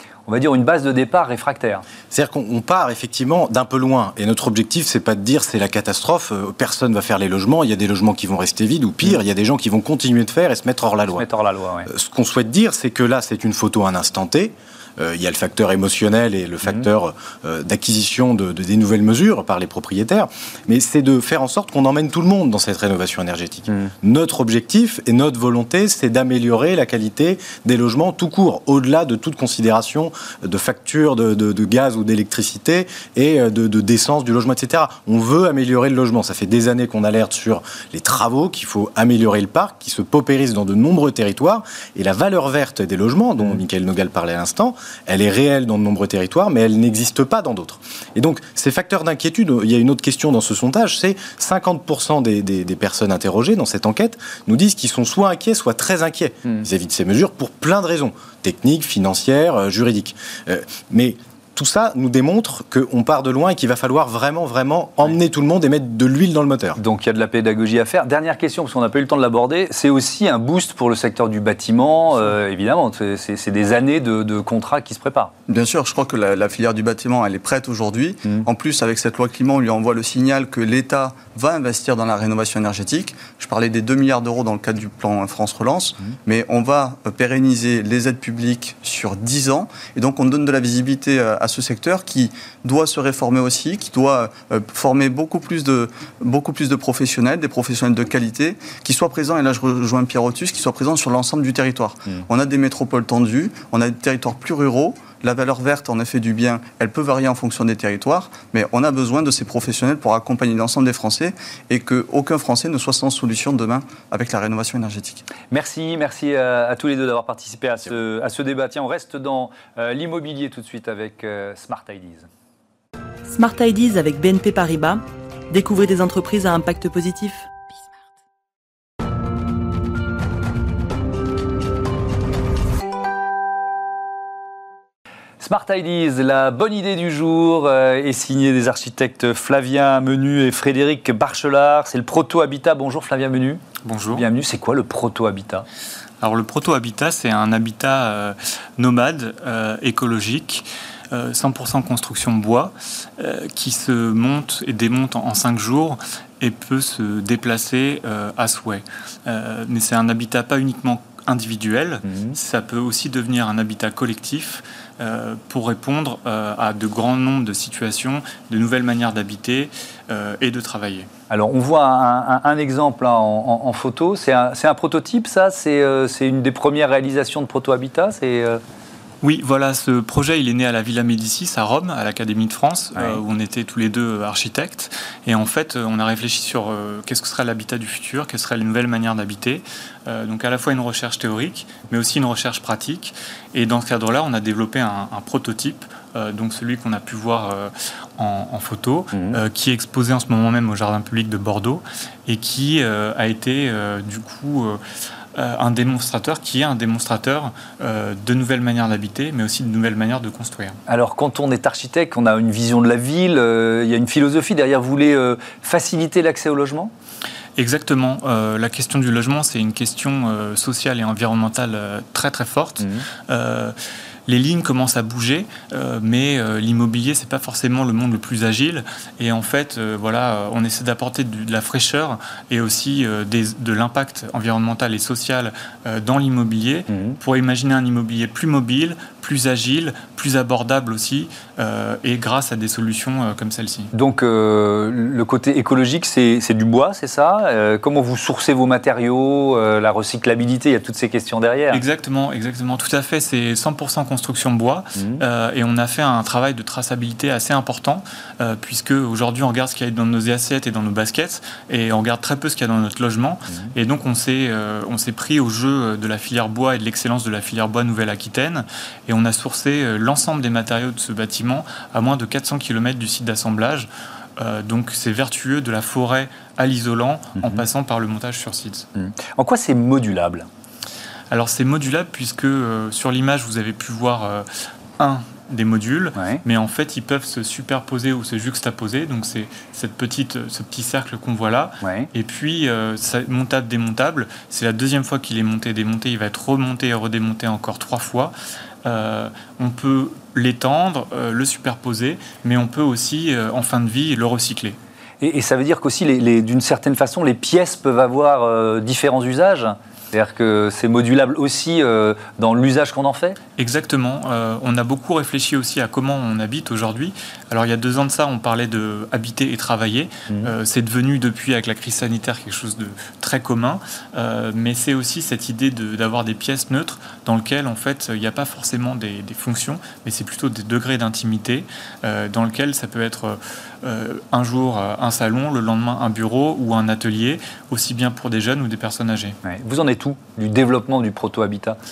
on va dire, une base de départ réfractaire. C'est-à-dire qu'on part effectivement d'un peu loin. Et notre objectif, c'est pas de dire c'est la catastrophe, euh, personne va faire les logements, il y a des logements qui vont rester vides, ou pire, il y a des gens qui vont continuer de faire et se mettre hors la loi. Se mettre hors la loi, euh, Ce qu'on souhaite dire, c'est que là, c'est une photo à un instant T. Euh, il y a le facteur émotionnel et le facteur euh, d'acquisition de, des nouvelles mesures par les propriétaires, mais c'est de faire en sorte qu'on emmène tout le monde dans cette rénovation énergétique. Mmh. Notre objectif et notre volonté, c'est d'améliorer la qualité des logements tout court, au-delà de toute considération de facture de, de, gaz ou d'électricité et euh, de, d'essence du logement, etc. On veut améliorer le logement. Ça fait des années qu'on alerte sur les travaux, qu'il faut améliorer le parc, qui se paupérise dans de nombreux territoires, et la valeur verte des logements, dont mmh. Michael Nogal parlait à l'instant, elle est réelle dans de nombreux territoires, mais elle n'existe pas dans d'autres. Et donc, ces facteurs d'inquiétude, il y a une autre question dans ce sondage, c'est 50% des, personnes interrogées dans cette enquête nous disent qu'ils sont soit inquiets, soit très inquiets hmm. vis-à-vis de ces mesures pour plein de raisons, techniques, financières, euh, juridiques. Euh, mais tout ça nous démontre qu'on part de loin et qu'il va falloir vraiment, vraiment emmener tout le monde et mettre de l'huile dans le moteur. Donc il y a de la pédagogie à faire. Dernière question, parce qu'on n'a pas eu le temps de l'aborder, c'est aussi un boost pour le secteur du bâtiment, euh, évidemment. C'est des années de, contrats qui se préparent. Bien sûr, je crois que la, filière du bâtiment, elle est prête aujourd'hui. Mmh. En plus, avec cette loi climat, on lui envoie le signal que l'État va investir dans la rénovation énergétique. Je parlais des 2 milliards d'euros dans le cadre du plan France Relance, mmh. mais on va pérenniser les aides publiques sur 10 ans. Et donc on donne de la visibilité euh, à ce secteur qui doit se réformer aussi, qui doit euh, former beaucoup plus, de, beaucoup plus de professionnels, des professionnels de qualité, qui soient présents, et là je rejoins Pierre Otus, qui soient présents sur l'ensemble du territoire. Mmh. On a des métropoles tendues, on a des territoires plus ruraux, la valeur verte, en effet, du bien, elle peut varier en fonction des territoires, mais on a besoin de ces professionnels pour accompagner l'ensemble des Français et qu'aucun Français ne soit sans solution demain avec la rénovation énergétique. Merci, merci à, tous les deux d'avoir participé à ce, à ce, débat. Tiens, on reste dans euh, l'immobilier tout de suite avec euh, Smart Ideas. Smart Ideas avec BNP Paribas. Découvrez des entreprises à impact positif. Smart Ideas, la bonne idée du jour euh, est signée des architectes Flavien Menu et Frédéric Barchelard. C'est le Proto-Habitat. Bonjour Flavien Menu. Bonjour. Bienvenue. C'est quoi le Proto-Habitat Alors le Proto-Habitat, c'est un habitat euh, nomade, euh, écologique. 100% construction bois qui se monte et démonte en 5 jours et peut se déplacer à souhait. mais c'est un habitat pas uniquement individuel, mhm. ça peut aussi devenir un habitat collectif euh, pour répondre euh, à de grands nombres de situations, de nouvelles manières d'habiter euh, et de travailler. Alors on voit un, exemple en, photo, c'est un, un, prototype ça? C'est une des premières réalisations de proto-habitat oui, voilà, ce projet, il est né à la Villa Médicis, à Rome, à l'Académie de France, euh, où on était tous les deux architectes. Et en fait, euh, on a réfléchi sur euh, qu'est-ce que serait l'habitat du futur, quelles seraient les nouvelles manières d'habiter. donc à la fois une recherche théorique, mais aussi une recherche pratique. Et dans ce cadre-là, on a développé un, prototype, donc celui qu'on a pu voir en, photo, mhm. qui est exposé en ce moment même au Jardin public de Bordeaux, et qui a été du coup euh, un démonstrateur qui est un démonstrateur euh, de nouvelles manières d'habiter, mais aussi de nouvelles manières de construire. Alors, quand on est architecte, on a une vision de la ville, euh, il y a une philosophie derrière. Vous voulez faciliter l'accès au logement? Exactement. la question du logement, c'est une question sociale et environnementale très très forte. Mmh les lignes commencent à bouger, mais l'immobilier, c'est pas forcément le monde le plus agile. Et en fait, voilà, on essaie d'apporter de, la fraîcheur et aussi de l'impact environnemental et social dans l'immobilier mmh. pour imaginer un immobilier plus mobile, plus agile, plus abordable aussi, euh, et grâce à des solutions euh, comme celle-ci. Donc euh, le côté écologique, c'est du bois, c'est ça? Comment vous sourcez vos matériaux, la recyclabilité, il y a toutes ces questions derrière. Exactement, exactement, tout à fait. C'est 100% construction bois, mmh. et on a fait un travail de traçabilité assez important, puisque aujourd'hui on regarde ce qu'il y a dans nos assiettes et dans nos baskets, et on regarde très peu ce qu'il y a dans notre logement, mmh. et donc on s'est on s'est pris au jeu de la filière bois et de l'excellence de la filière bois Nouvelle-Aquitaine, et on a sourcé euh, l'ensemble des matériaux de ce bâtiment à moins de 400 km du site d'assemblage. Euh, donc c'est vertueux de la forêt à l'isolant en mhm. passant par le montage sur site. Mhm. En quoi c'est modulable? Alors c'est modulable puisque euh, sur l'image vous avez pu voir un des modules, mais en fait ils peuvent se superposer ou se juxtaposer. Donc c'est cette petite, ce petit cercle qu'on voit là. Et puis euh, montable démontable. C'est la deuxième fois qu'il est monté démonté. Il va être remonté et redémonté encore trois fois. Euh, on peut l'étendre, euh, le superposer, mais on peut aussi en fin de vie le recycler. Et, ça veut dire qu'aussi, d'une certaine façon, les pièces peuvent avoir différents usages? C'est-à-dire que c'est modulable aussi euh, dans l'usage qu'on en fait? Exactement. Euh, on a beaucoup réfléchi aussi à comment on habite aujourd'hui. Alors il y a deux ans de ça, on parlait de habiter et travailler. Mmh. Euh, c'est devenu depuis, avec la crise sanitaire, quelque chose de très commun. mais c'est aussi cette idée d'avoir des pièces neutres dans lesquelles, en fait, il n'y a pas forcément des, des fonctions, mais c'est plutôt des degrés d'intimité dans lesquels ça peut être euh, un jour euh, un salon, le lendemain un bureau ou un atelier, aussi bien pour des jeunes ou des personnes âgées. Vous en êtes où du développement du proto-habitat